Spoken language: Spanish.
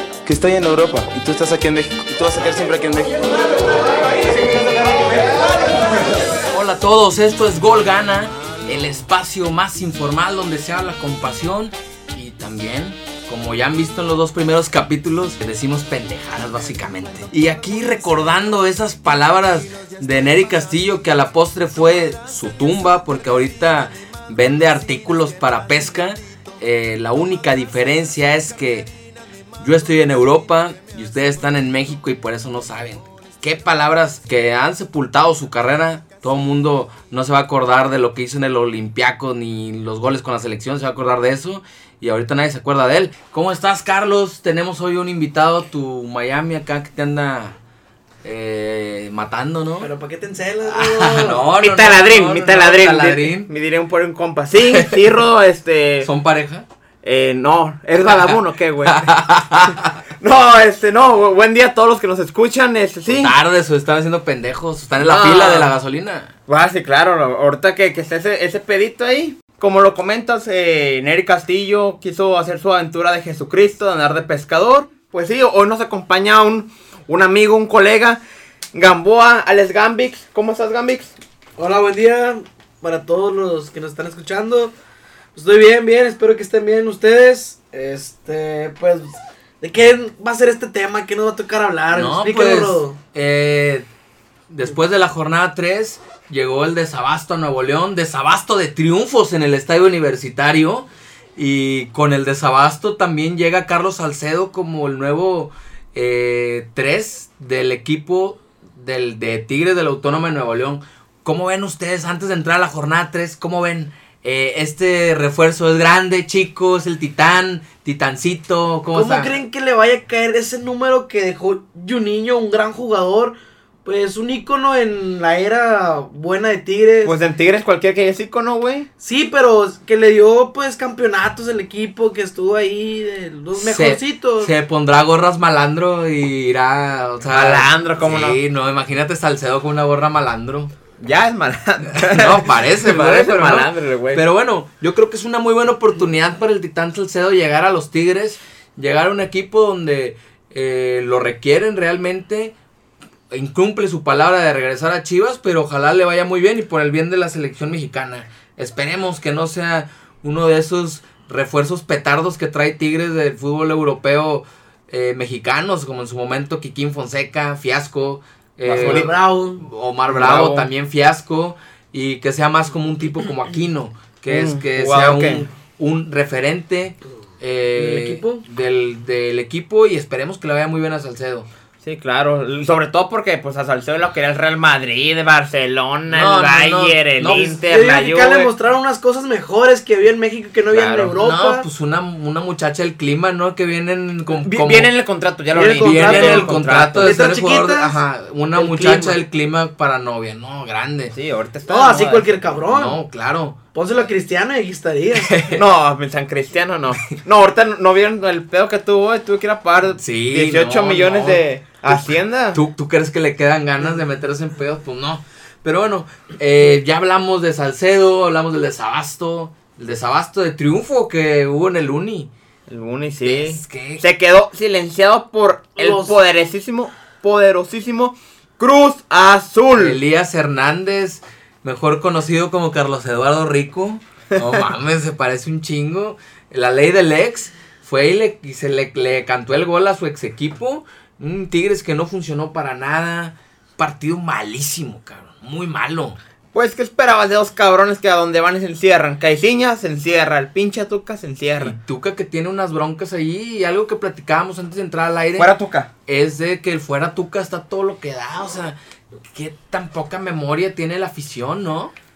Que estoy en Europa y tú estás aquí en México. Y tú vas a quedar siempre aquí en México. Hola a todos, esto es Gol Gana, el espacio más informal donde se habla con pasión y también, como ya han visto en los dos primeros capítulos, decimos pendejadas básicamente. Y aquí recordando esas palabras de Nery Castillo que a la postre fue su tumba porque ahorita vende artículos para pesca. Eh, la única diferencia es que yo estoy en Europa y ustedes están en México y por eso no saben. Qué palabras que han sepultado su carrera. Todo el mundo no se va a acordar de lo que hizo en el Olympiaco ni los goles con la selección, se va a acordar de eso. Y ahorita nadie se acuerda de él. ¿Cómo estás, Carlos? Tenemos hoy un invitado, tu Miami acá que te anda eh, matando, ¿no? Pero ¿para qué te encelas? Ah, no, mi no, no, taladrín, no, no, mi no, taladrín. taladrín. Me diré un por un compa. Sí, sí, Rodo, este. ¿Son pareja? Eh, no, ¿eres vagabundo o qué, güey? no, este, no, bu- buen día a todos los que nos escuchan, este, sí. Tardes o están haciendo pendejos, están en la No. fila de la gasolina. Ah, sí, claro, no, ahorita que, que está ese, ese pedito ahí. Como lo comentas, eh, Nery Castillo quiso hacer su aventura de Jesucristo, de andar de pescador. Pues sí, hoy nos acompaña un, un amigo, un colega, Gamboa, Alex Gambix. ¿Cómo estás, Gambix? Hola, buen día para todos los que nos están escuchando. Estoy bien, bien, espero que estén bien ustedes. Este, pues, ¿de qué va a ser este tema? ¿Qué nos va a tocar hablar? No, Explícanos, pues, Rodo. eh, después de la jornada 3 llegó el desabasto a Nuevo León, desabasto de triunfos en el estadio universitario y con el desabasto también llega Carlos Salcedo como el nuevo 3 del equipo del, de Tigres de la Autónoma de Nuevo León. ¿Cómo ven ustedes antes de entrar a la jornada 3? ¿Cómo ven? Eh, este refuerzo es grande, chicos, el titán, titancito, ¿cómo, ¿Cómo está? creen que le vaya a caer ese número que dejó Juninho, un gran jugador? Pues un ícono en la era buena de Tigres. Pues en Tigres cualquier que es ícono, güey. sí, pero que le dio pues campeonatos el equipo que estuvo ahí, de los Se- mejorcitos. Se, pondrá gorras malandro y irá. O sea, Malandro, ¿cómo sí, no? imagínate Salcedo con una gorra malandro. Ya es malandro. No, parece, parece, pero no. malandro, güey. Pero bueno, yo creo que es una muy buena oportunidad para el Titán Salcedo llegar a los Tigres, llegar a un equipo donde eh, lo requieren realmente. Incumple su palabra de regresar a Chivas, pero ojalá le vaya muy bien y por el bien de la selección mexicana. Esperemos que no sea uno de esos refuerzos petardos que trae Tigres del fútbol europeo eh, mexicanos, como en su momento Kikín Fonseca, Fiasco, eh, Basculit. Bravo. Omar Bravo, Bravo. también fiasco y que sea más como un tipo como Aquino, que es Mm, que wow, sea ok. un, un referente eh, ¿Del equipo? Del, del equipo y esperemos que le vaya muy bien a Salcedo. Sí, claro. l- Sobre todo porque pues a Salcedo lo quería el Real Madrid, Barcelona, No, no, el Bayern, no, no, el Inter, la Yo digo que acá le Juve. mostraron unas cosas mejores que había en México que no había en Claro. Europa. No, pues una, una muchacha del clima, ¿no? Que vienen con, Vi- como- Viene en el contrato, ya lo Viene leí. el viene contrato. en el contrato de Letras ser jugador de- chiquitas, ajá, una el muchacha clima. del clima para novia, no, grande. Sí, ahorita está. No, de así moda. cualquier cabrón. No, claro. Pónselo a Cristiano y aquí estaría. No, en San Cristiano no. No, ahorita no, no vieron el pedo que tuvo, tuvo que ir a pagar Sí, 18 no, millones no. de Hacienda. ¿Tú, ¿Tú crees que le quedan ganas de meterse en pedos? Pues no. Pero bueno, eh, ya hablamos de Salcedo, hablamos del desabasto, el desabasto de triunfo que hubo en el Uni. El Muni, sí. Es que- Se quedó silenciado por el Los- poderosísimo, poderosísimo Cruz Azul. Elías Hernández, mejor conocido como Carlos Eduardo Rico. No mames, se parece un chingo. La ley del ex fue y, le, y se le, le cantó el gol a su ex equipo. Un Tigres que no funcionó para nada. Partido malísimo, cabrón. Muy malo. Pues, ¿qué esperabas de dos cabrones que a donde van se encierran? Caiciña se encierra, el pinche Tuca se Y encierra. Tuca que tiene unas broncas ahí y algo que platicábamos antes de entrar al aire Fuera Tuca. es de que el fuera Tuca está todo lo que da, o sea, que tan poca memoria tiene la afición, ¿no?